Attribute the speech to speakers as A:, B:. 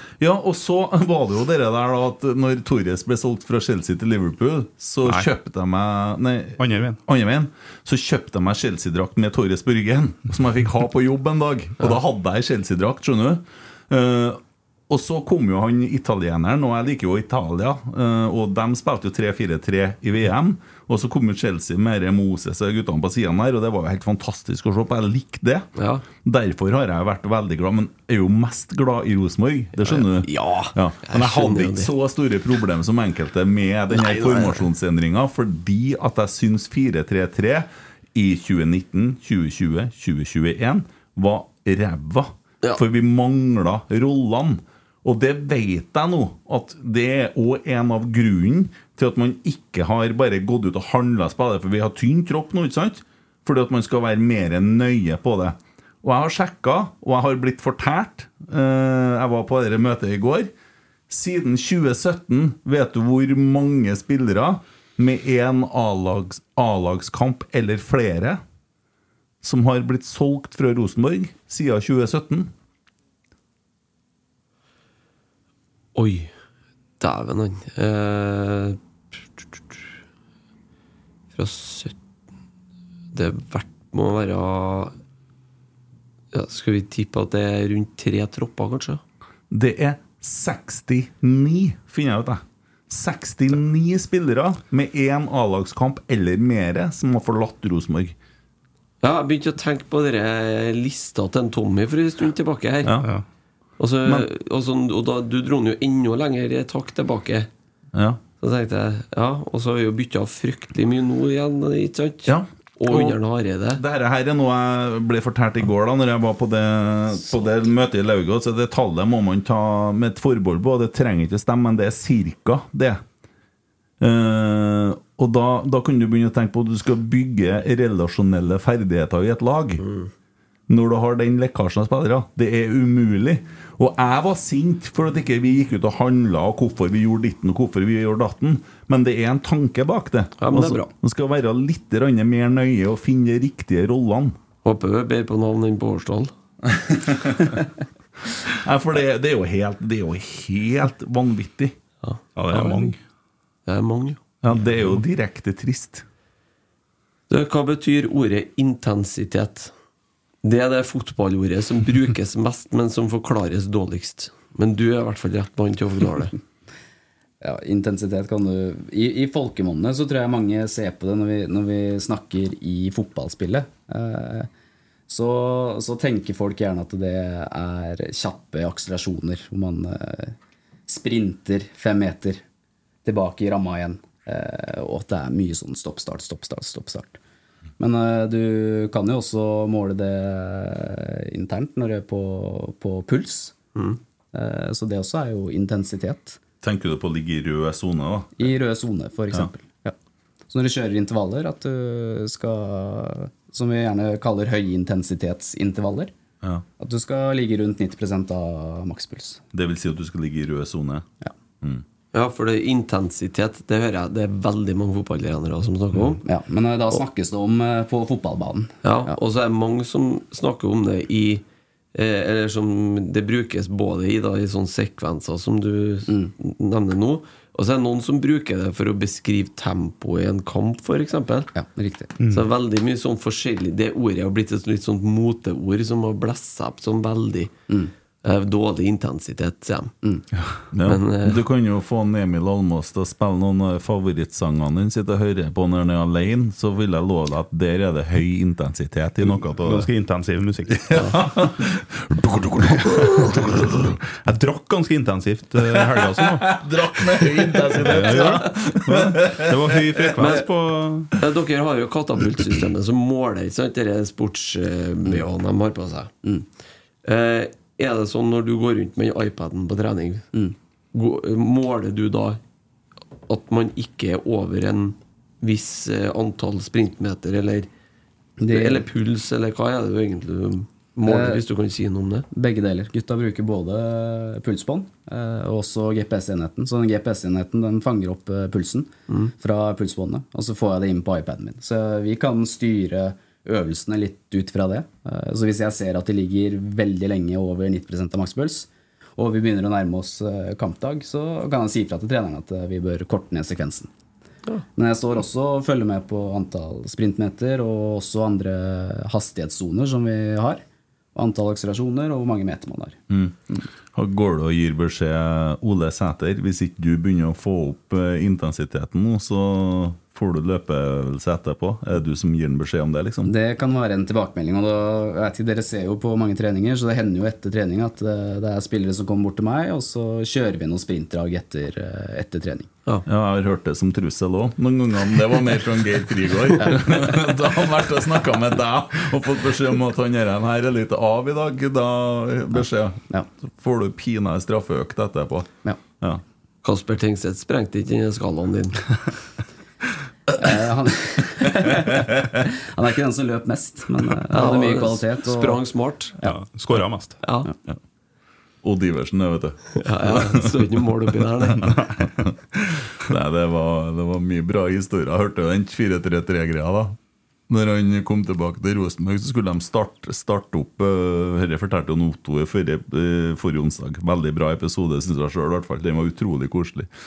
A: Ja, og så var det jo dere der da at når Torres ble solgt fra Chelsea til Liverpool, så
B: Nei.
A: kjøpte jeg meg Nei,
B: Andre veien.
A: andre veien. Så kjøpte jeg meg Chelsea-drakt med Torres på ryggen, som jeg fikk ha på jobb en dag. Og da hadde jeg Chelsea-drakt, skjønner du. Eh, og så kom jo han italieneren, og jeg liker jo Italia. eh, og de spilte jo 3-4-3 i VM. Og så kom jo Chelsea med dere Moses og guttene på siden her, og det var jo helt fantastisk å se på. Jeg likte det.
C: Ja.
A: Derfor har jeg vært veldig glad, men er jo mest glad i Rosenborg. Det skjønner du?
C: Ja,
A: Ja. Men jeg
C: skjønner
A: hadde
C: jo
A: ikke
C: det.
A: så store problemer som enkelte med denne
C: Nei, nei, nei.
A: formasjonsendringa, fordi at jeg syns 4-3-3 i 2019, 2020, 2021 var ræva.
C: Ja.
A: For vi mangla rollene. Og det vet jeg nå, at det er òg en av grunnen til at man ikke har bare gått ut og handla spillere, for vi har tynn tropp nå, ikke sant? Fordi at man skal være mer nøye på det. Og jeg har sjekka, og jeg har blitt fortært. Eh, Jeg var på dette møtet i går. Siden 2017 vet du hvor mange spillere med én A-lags- A-lagskamp eller flere som har blitt solgt fra Rosenborg siden 2017?
C: Oi. Dæven, han. Eh, fra 17 Det er verdt må være ja, Skal vi tippe at det er rundt tre tropper, kanskje?
A: Det er 69, finner jeg ut, jeg. 69 spillere med én A-lagskamp eller mer som har forlatt Rosenborg.
C: Ja, jeg begynte å tenke på dere eh, lista til en Tommy for en stund tilbake her.
A: Ja.
B: Ja.
C: Og, så,
A: Men-
C: og, så, og da, du dro den jo enda lenger i et hakk tilbake.
A: Ja.
C: Så tenkte jeg, ja, Og så har vi jo bytta fryktelig mye nå igjen, ikke sant?
A: Ja.
C: Og
A: Og-
C: under Hareide.
A: Dette her er noe jeg ble fortalt i går da Når jeg var på det, på det møtet i Laugård Så det tallet må man ta med et forbehold på og Det trenger ikke stemme, men det er cirka det Eh, Og da, da kan du begynne å tenke på At du skal bygge relasjonelle ferdigheter i et lag Når du har den lekkasjen av spillere Det er umulig Og jeg var sint for at ikke vi gikk ut og handlet Og hvorfor vi gjorde ditten og hvorfor vi gjorde datten Men det er en tanke bak det Altså,
C: Ja, men det er bra.
A: man skal være litt grann mer nøye og finne de riktige rollene.
C: Håper vi er bedre på navn enn på årstall.
A: Nei, for det, det, er jo helt, det er jo helt vanvittig.
B: Ja, det er mange.
C: Det er mange. jo.
A: Ja, det er jo direkte trist.
C: Du, hva betyr ordet intensitet? Det er det fotballordet som brukes mest, men som forklares dårligst. Men du er i hvert fall rett mann til å forklare det.
D: Ja, intensitet kan du I, i folkemunne så tror jeg mange ser på det når vi, når vi snakker i fotballspillet. Eh, så, så tenker folk gjerne at det er kjappe akselerasjoner hvor man eh, sprinter fem meter tilbake i ramma igjen. Eh, og at det er mye sånn stopp, start, stopp, start, stopp, start. Men eh, du kan jo også måle det internt når det er på, på puls. Eh, så det også er jo intensitet.
A: Tenker du på å ligge i rød sone, da?
D: I rød sone, f.eks. Ja. Så når du kjører intervaller, at du skal Som vi gjerne kaller høyintensitetsintervaller.
A: Ja.
D: At du skal ligge rundt 90 av makspuls.
A: Det vil si at du skal ligge i rød sone?
D: Ja.
C: Ja, for det er intensitet, det hører jeg det er veldig mange fotballtrenere som snakker om.
D: Ja, men eh, da snakkes det om eh, på fotballbanen.
C: Ja, Og så er det mange som snakker om det i eh, Eller som det brukes både i da, i sånne sekvenser som du s- nevner nå. Og så er det noen som bruker det for å beskrive tempoet i en kamp, f.eks.
D: Ja, riktig.
C: Så det er veldig mye sånn forskjellig Det ordet har blitt et litt sånt moteord som har blessa opp sånn veldig. eh, Dårlig intensitet, sier de.
A: Ja.
C: Men, eh,
A: du kan jo få en Emil Almås til å spille noen av favorittsangene hans. Sitte og høre på når han er alene, så vil jeg love deg at der er det høy intensitet i noe av det.
B: Ganske intensiv musikk. Jeg drakk ganske intensivt eh, i helga også. nå.
A: Drakk med høy intensitet.
B: Ja, ja. Det var høy frekvens
C: Men-
B: på
C: Ja, dere har jo katapultsystemet som måler ikke sant? dere sports-BH-en de har på seg.
D: Mm.
C: Eh, er det sånn når du går rundt med iPaden på trening,
D: Mm.
C: gå- måler du da at man ikke er over en viss eh, antall sprintmeter, eller,
D: Det-
C: eller puls, eller hva er det du egentlig måler,
D: Eh,
C: hvis du kan si noe om det?
D: Begge deler. Gutta bruker både pulsbånd eh, og også GPS-enheten. Så den GPS-enheten den fanger opp eh, pulsen fra pulsbåndet, og så får jeg det inn på iPaden min. Så vi kan styre øvelsene litt ut fra det. Eh, Så hvis jeg ser at de ligger veldig lenge over 90 av makspuls, og vi begynner å nærme oss eh, kampdag, så kan jeg si fra til treneren at eh, vi bør korte ned sekvensen. Men jeg står også og følger med på antall sprintmeter og også andre hastighetssoner som vi har. Og antall akselerasjoner og hvor mange meter man har.
A: Og Går du og gir beskjed Ole Sæter hvis ikke du begynner å få opp eh, intensiteten nå, så får du løpeøvelse etterpå? Er det du som gir en beskjed om det, liksom?
D: Det kan være en tilbakemelding. og da, jeg vet ikke, Dere ser jo på mange treninger, så det hender jo etter trening at eh, det er spillere som kommer bort til meg, og så kjører vi noen sprintdrag etter, eh, etter trening.
A: Ja, jeg har hørt det som trussel òg, noen ganger. men Det var mer fra Geir Frigård. da har han vært og snakka med deg og fått beskjed om at han her her er litt av i dag. Da beskjed.
D: Ja.
A: Så får du pinadø straffeøkt etterpå.
D: Ja.
A: Ja.
C: Kasper Tengseth sprengte ikke den skalaen din.
D: Eh, Han, han er ikke den som løp mest, men eh, han hadde mye kvalitet. Og,
C: Sprang smart.
B: ja, Skåra mest.
C: Ja,
A: Odd Iversen, det, vet du.
C: ja, ja. det Står ikke noe mål oppi der, nei.
A: Nei, det var, det var mye bra historier. Jeg hørte jo den 4-3-3-greia, da. Når han kom tilbake til Rosenborg, så skulle de starte, starte opp eh, Dette fortalte jo Otto i forrige, eh, forrige onsdag. Veldig bra episode, syns jeg sjøl i hvert fall. Den var utrolig koselig.